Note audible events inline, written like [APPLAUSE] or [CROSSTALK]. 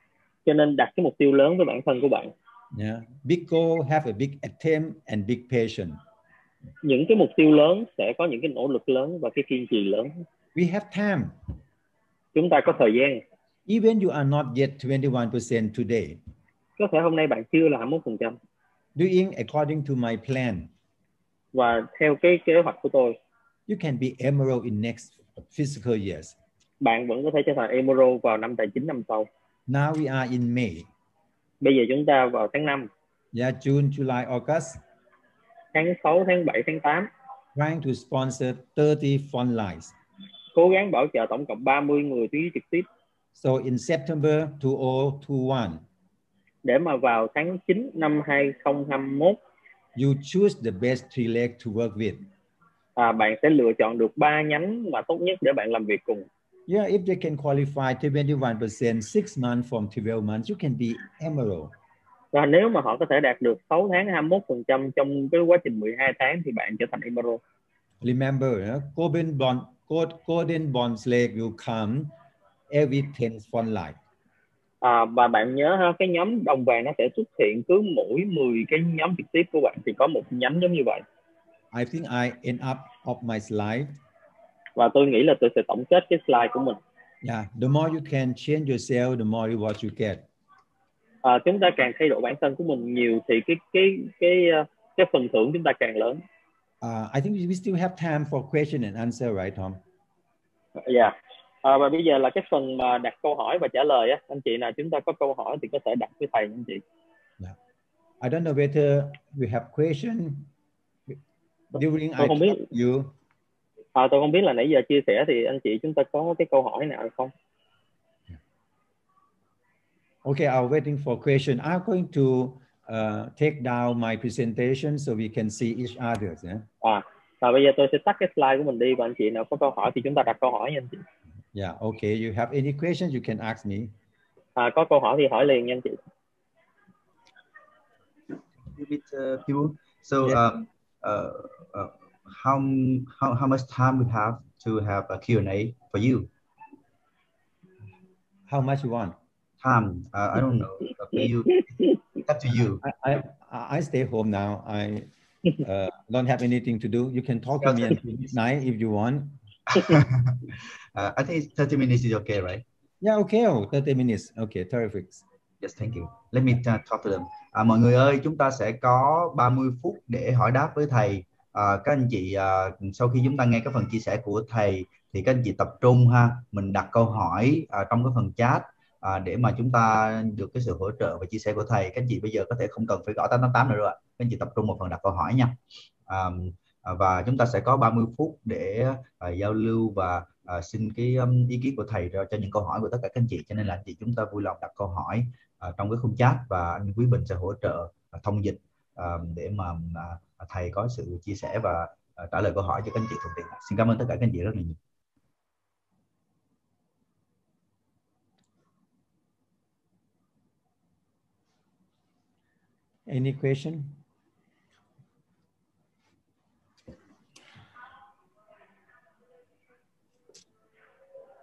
cho nên đặt cái mục tiêu lớn với bản thân của bạn Yeah. Big goal, have a big attempt and big patience. những cái mục tiêu lớn sẽ có những cái nỗ lực lớn và cái kiên trì lớn We have time. chúng ta có thời gian Even you are not yet 21% today, có thể hôm nay bạn chưa là 21 phần trăm doing according to my plan, và theo cái kế hoạch của tôi you can be emerald in next fiscal years. bạn vẫn có thể trở thành Emerald vào năm tài chính năm sau Now we are in May. bây giờ chúng ta vào tháng 5 Yeah, June, July, August, tháng 6 tháng 7 tháng 8 trying to sponsor 30 fund lines. cố gắng bảo trợ tổng cộng 30 người tuyến dưới trực tiếp So in September 2021, để mà vào tháng 9 năm 2021 you choose the best three leg to work with. à, bạn sẽ lựa chọn được ba nhánh mà tốt nhất để bạn làm việc cùng Yeah, if they can qualify 21% six months from 12 months, you can be emerald. và nếu mà họ có thể đạt được 6 tháng 21 phần trăm trong cái quá trình 12 tháng thì bạn trở thành Emerald Remember, uh, golden bond, gold- golden bonds leg will come every 10 fund line. à, và bạn nhớ ha, cái nhóm đồng vàng nó sẽ xuất hiện cứ mỗi 10 cái nhóm trực tiếp của bạn thì có một nhánh giống như vậy I think I end up of my slide. và tôi nghĩ là tôi sẽ tổng kết cái slide của mình Yeah, the more you can change yourself, the more reward you get. à, chúng ta càng thay đổi bản thân của mình nhiều thì cái cái cái ờ, cái phần thưởng chúng ta càng lớn Uh, I think we still have time for question and answer, right, Tom? dạ à, và bây giờ là cái phần mà đặt câu hỏi và trả lời á anh chị nào chúng ta có câu hỏi thì có thể đặt với thầy anh chị I don't know whether you have question during I Tôi không biết. talk to you. à, tôi không biết là nãy giờ chia sẻ thì anh chị chúng ta có cái câu hỏi nào không Okay, I'm waiting for question. I'm going to uh, take down my presentation so we can see each other. eh? Yeah. à và bây giờ tôi sẽ tắt cái slide của mình đi và anh chị nào có câu hỏi thì chúng ta đặt câu hỏi nha anh chị yeah. Okay. You have any questions? You can ask me. à, có câu hỏi thì hỏi liền nha anh chị little bit uh, few. So Yeah. um, uh, uh, how, m- how how much time we have to have a Q&A for you? How much you want? Time, uh, I don't know. uh, For you, it's up to you. I I, I stay home now. I uh, don't have anything to do. You can talk to me [LAUGHS] until midnight if you want. uh, I think it's 30 minutes is okay, right? Yeah. Okay. Oh, 30 minutes. Okay. Terrific. Yes, thank you. Let me uh, talk to them. À, mọi người ơi, chúng ta sẽ có 30 phút để hỏi đáp với thầy. À, các anh chị à, sau khi chúng ta nghe cái phần chia sẻ của thầy thì các anh chị tập trung ha, mình đặt câu hỏi à, trong cái phần chat à, để mà chúng ta được cái sự hỗ trợ và chia sẻ của thầy. Các anh chị bây giờ có thể không cần phải gõ 888 nữa rồi. ạ. Các anh chị tập trung một phần đặt câu hỏi nha. À, à, và chúng ta sẽ có 30 phút để à, giao lưu và à, xin cái um, ý kiến của thầy cho, cho những câu hỏi của tất cả các anh chị. Cho nên là anh chị chúng ta vui lòng đặt câu hỏi ờ, trong cái khung chat và anh Quý Bình sẽ hỗ trợ ờ, thông dịch ờ, để mà ờ, thầy có sự chia sẻ và ờ, trả lời câu hỏi cho các anh chị thuận tiện. Xin cảm ơn tất cả các anh chị rất là nhiều. Any question?